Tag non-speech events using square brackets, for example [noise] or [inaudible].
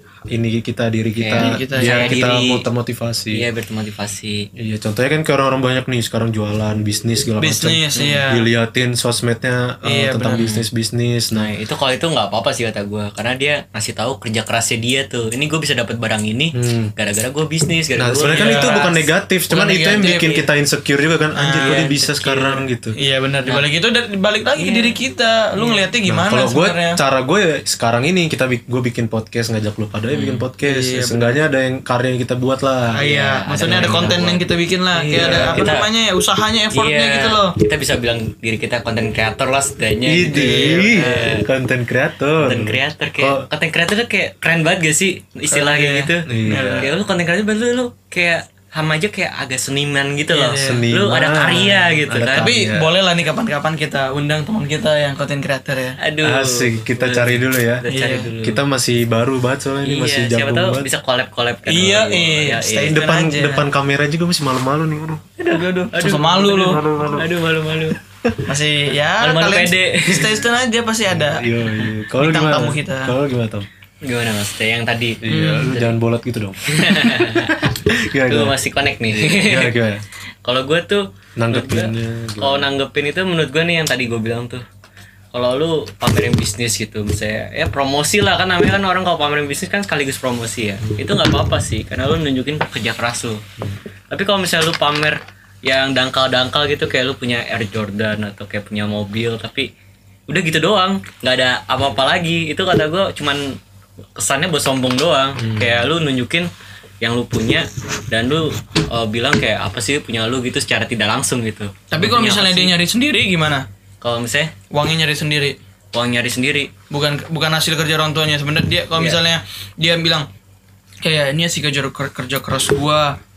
ini kita diri kita, Kayak kita, biar percaya kita diri. mau termotivasi. iya biar termotivasi Iya, contohnya kan kayak orang-orang banyak nih sekarang jualan bisnis segala macam. Bisnis, iya. Diliatin sosmednya uh, Iya, tentang benar. bisnis-bisnis. Nah, Nah itu kalau itu nggak apa-apa sih kata gue Karena dia ngasih tahu kerja kerasnya dia tuh Ini gue bisa dapat barang ini Gara-gara gue bisnis Hmm. nah gara-gara gue sebenarnya kan itu bukan negatif, cuman itu yang negatif, bikin iya. kita insecure juga kan. Anjir, kok iya, dia bisa insecure. sekarang gitu. Iya benar. Dibalik itu dan balik lagi ke diri kita. Lu ngeliatnya Nah, gimana kalau gue sebenarnya? cara gue ya sekarang ini kita gue bikin podcast ngajak lu pada ya bikin podcast. Seenggaknya ada yang karya yang kita buat lah. Ah, iya, maksudnya ada, yang konten kita yang kita bikin lah, kayak Iya, ada apa kita- namanya ya, usahanya, effortnya Iya, gitu loh. Kita bisa bilang diri kita konten creator lah setidaknya gitu. Iya. konten kreator. Konten creator kayak konten creator tuh kayak keren banget gak sih istilah kayak gitu. Iya. Kayak lu konten creator berarti lu kayak sama aja kayak agak seniman gitu loh. Seniman. Lu ada karya gitu Ada kan. Tapi Iya. boleh lah nih kapan-kapan kita undang teman kita yang konten creator ya. Aduh. Asik, kita cari dulu ya. Kita cari dulu. Kita masih baru banget soalnya ini Iya, masih siapa jago tahu banget. bisa collab-collab kan. Iya, Oh, iya. Stay iya. depan aja. depan kamera juga masih malu-malu nih. Aduh. Aduh, aduh, Sosok malu lu. Aduh malu-malu. Masih ya Malu-malu pede. stay tune aja pasti ada. Iya, iya. Kalau Bintang gimana? tamu kita. Kalau gimana, Tom? Gimana mas? Yang tadi. Iya, jangan bolot gitu dong. [laughs] Gimana, Gue gimana? masih connect nih. Gimana, gimana? Kalau gue tuh Nanggepinnya gua- Kalau nanggepin itu menurut gue nih yang tadi gue bilang tuh. Kalau lu pamerin bisnis gitu misalnya ya promosi lah kan namanya kan orang kalau pamerin bisnis kan sekaligus promosi ya. Itu nggak apa-apa sih karena lu nunjukin kerja keras lu. Tapi kalau misalnya lu pamer yang dangkal-dangkal gitu kayak lu punya Air Jordan atau kayak punya mobil tapi udah gitu doang nggak ada apa-apa lagi itu kata gue cuman kesannya buat sombong doang kayak lu nunjukin yang lu punya dan lu uh, bilang kayak apa sih punya lu gitu secara tidak langsung gitu Tapi kalau misalnya dia sih? nyari sendiri gimana? kalau misalnya Uangnya nyari sendiri. uang nyari sendiri Bukan bukan hasil kerja orang tuanya. Sebenarnya dia kalau Iya. misalnya dia bilang kayak ini sih kerja kerja keras gua.